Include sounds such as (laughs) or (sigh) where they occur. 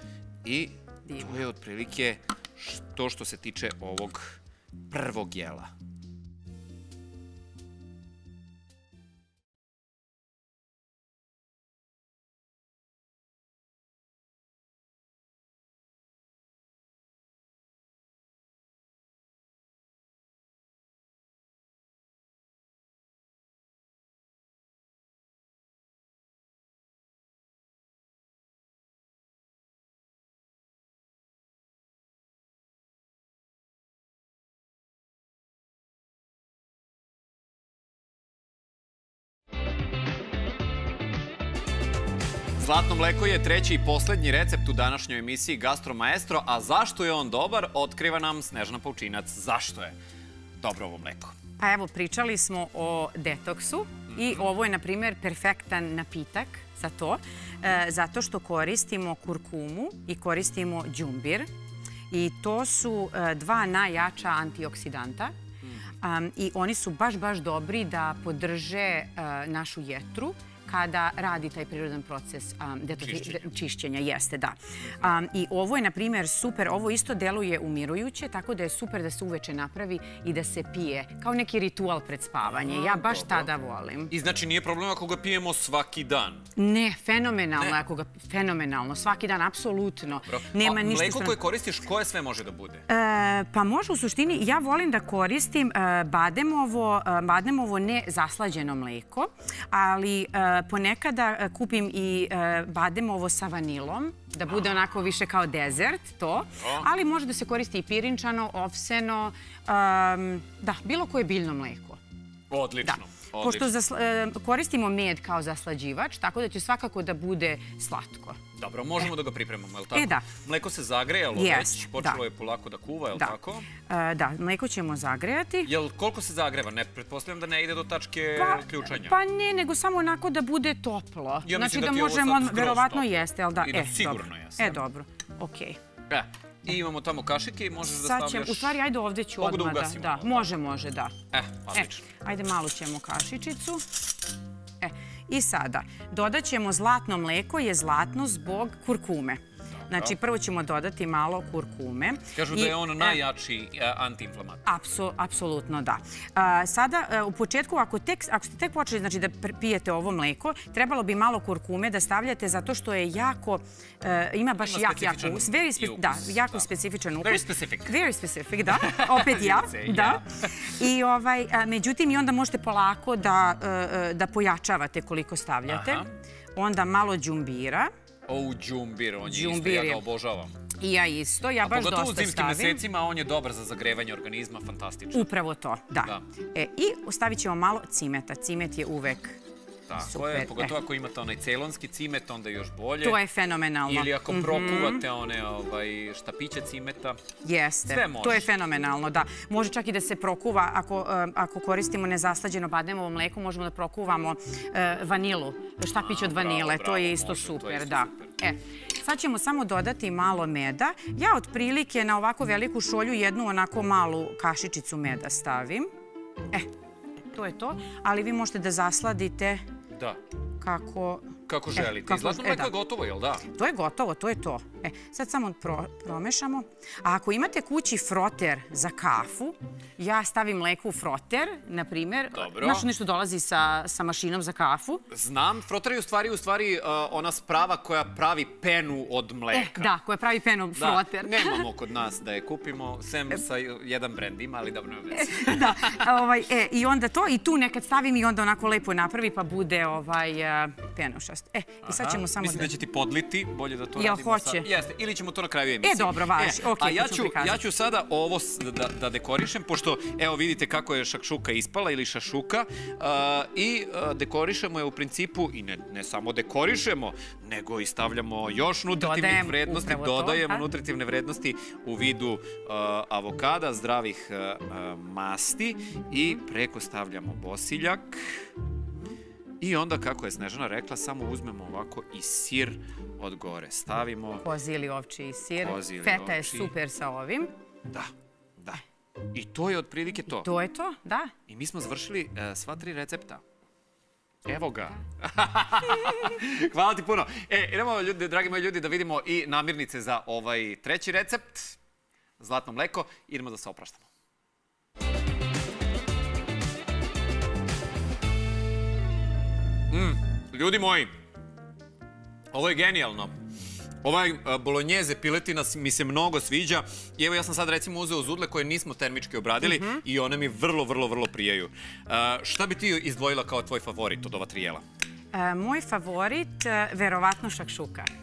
I to je otprilike to što se tiče ovog prvog jela. Zlatno mleko je treći i poslednji recept u današnjoj emisiji Gastro Maestro, a zašto je on dobar, otkriva nam Snežana Paučinac. Zašto je dobro ovo mleko? Pa evo, pričali smo o detoksu i ovo je, na primjer, perfektan napitak za to, e, zato što koristimo kurkumu i koristimo đumbir. I to su e, dva najjača antioksidanta. Um, I oni su baš, baš dobri da podrže e, našu jetru kada radi taj prirodan proces um, detoksi- Čišćenja. Jeste, da. Um, I ovo je, na primjer, super, ovo isto deluje umirujuće, tako da je super da se uveče napravi i da se pije, kao neki ritual pred spavanje. Ja baš dobro. tada volim. I znači nije problem ako ga pijemo svaki dan. Ne, fenomenalno, Ne. ako ga, fenomenalno, svaki dan, apsolutno. Nema A ništa mleko koje koristiš, koje sve može da bude? E, pa može u suštini, ja volim da koristim e, bademovo, e, bademovo ne zaslađeno mleko, ali e, ponekada e, kupim i e, bademovo sa vanilom, da bude onako više kao dezert, to. Ali može da se koristi i pirinčano, ovseno, em, da, bilo koje biljno mleko. Da. Odlično. Pošto zasla- e, koristimo med kao zaslađivač, tako da će svakako da bude slatko. Dobro, možemo da ga pripremamo, je li tako? E, da. Mleko se zagrejalo Jest, već, počelo da. je polako da kuva, je li Da. tako? E, da, mleko ćemo zagrejati. Jel, koliko se zagreva? Ne, pretpostavljam da ne ide do tačke ključanja. Pa ne, nego samo onako da bude toplo. Ja znači da da, možemo, verovatno toplo. jeste, jel da? I da e, sigurno dobro. jeste. E, dobro, okej. E, i imamo tamo kašike i možeš da Sad stavljaš... ćemo, u stvari, ajde ovde ću Mogu da odmah da... ugasimo Da, ovo, može, može, da. E, E, odlično. ajde malo ćemo kašičicu. E, i sada, dodat ćemo zlatno mleko, je zlatno zbog kurkume. Znači, prvo ćemo dodati malo kurkume. Kažu da je on e, najjači e, antiinflamator. Apsolutno da. A, sada, e, u početku, ako, tek, ako ste tek počeli znači, da pijete ovo mleko, trebalo bi malo kurkume da stavljate zato što je jako, ima baš Ima jak, jak specifičan ukus. Very i spe- ukus, da, jako da. specifičan ukus. Very specific. Very specific, da. (laughs) Opet ja, da. I ovaj, a, međutim, i onda možete polako da, da pojačavate koliko stavljate. Aha. Onda malo džumbira. O, džumbir, on je isto, ja ga obožavam. I ja isto, ja baš Pogotovo u dosta zimskim stavim. mesecima, on je dobar za zagrevanje organizma, fantastično. Upravo to, da. Da. E, I stavit ćemo malo cimeta. Cimet je uvek Tako super, je, pogotovo e. ako imate onaj celonski cimet, onda je još bolje. To je fenomenalno. Ili ako Mhm. prokuvate one ovaj, štapiće cimeta. Jeste. Sve može. To je fenomenalno, da. Može čak i da se prokuva, ako, e, ako koristimo nezaslađeno badnemovo mleko, možemo da prokuvamo e, vanilu, štapić od bravo, vanile. to bravo, je isto može, to je super, isto da. super. E, sad ćemo samo dodati malo meda. Ja otprilike na ovako veliku šolju jednu onako malu kašičicu meda stavim. E, to je to. Ali vi možete da zasladite Da, kako... kako želite. kako- I zlatno e, mleko da. je gotovo, jel da? To je gotovo, to je to. E, sad samo pro, promešamo. A ako imate kući froter za kafu, ja stavim mleko u froter, na primjer. Dobro. Znaš nešto dolazi sa, sa mašinom za kafu? Znam, froter je u stvari, u stvari uh, ona sprava koja pravi penu od mleka. E, da, koja pravi penom Da, froter. (laughs) nemamo kod nas da je kupimo, sem sa jedan brend ima, ali dobro ne veze. da, ovaj, e, i onda to, i tu nekad stavim i onda onako lepo napravi pa bude ovaj, uh, penošast. E, i sad ćemo samo Mislim da će ti podliti, bolje da to Jel radimo hoće? Jeste, ili ćemo to na kraju emisije. E, dobro, važi. Okej, a ja to ću ja ću sada ovo da, da dekorišem, pošto evo vidite kako je šakšuka ispala ili šašuka uh, i uh, dekorišemo je u principu i ne, ne samo dekorišemo, nego i stavljamo još nutritivnih Dodajem vrednosti, to, dodajemo a? nutritivne vrednosti u vidu uh, avokada, zdravih masti i preko stavljamo bosiljak. I onda, kako je Snežana rekla, samo uzmemo ovako i sir od gore. Stavimo, kozi ili ovči sir. Kozi ili Feta je ovčji. super sa ovim. da, da. I to je otprilike to. To je to, da. I mi smo završili e, sva tri recepta. Evo ga. (laughs) Hvala ti puno. E, idemo, ljudi, dragi moji ljudi, da vidimo i namirnice za ovaj treći recept. Zlatno mleko. Idemo da se opraštamo. Mm, ljudi moji, ovo je genijalno. Ovaj uh, bolognese piletina mi se mnogo sviđa i evo ja sam sad recimo uzeo zudle koje nismo termički obradili i one mi vrlo, vrlo, vrlo prijaju. Uh, šta bi ti izdvojila kao tvoj favorit od ova tri jela? E, moj favorit, verovatno šakšuka.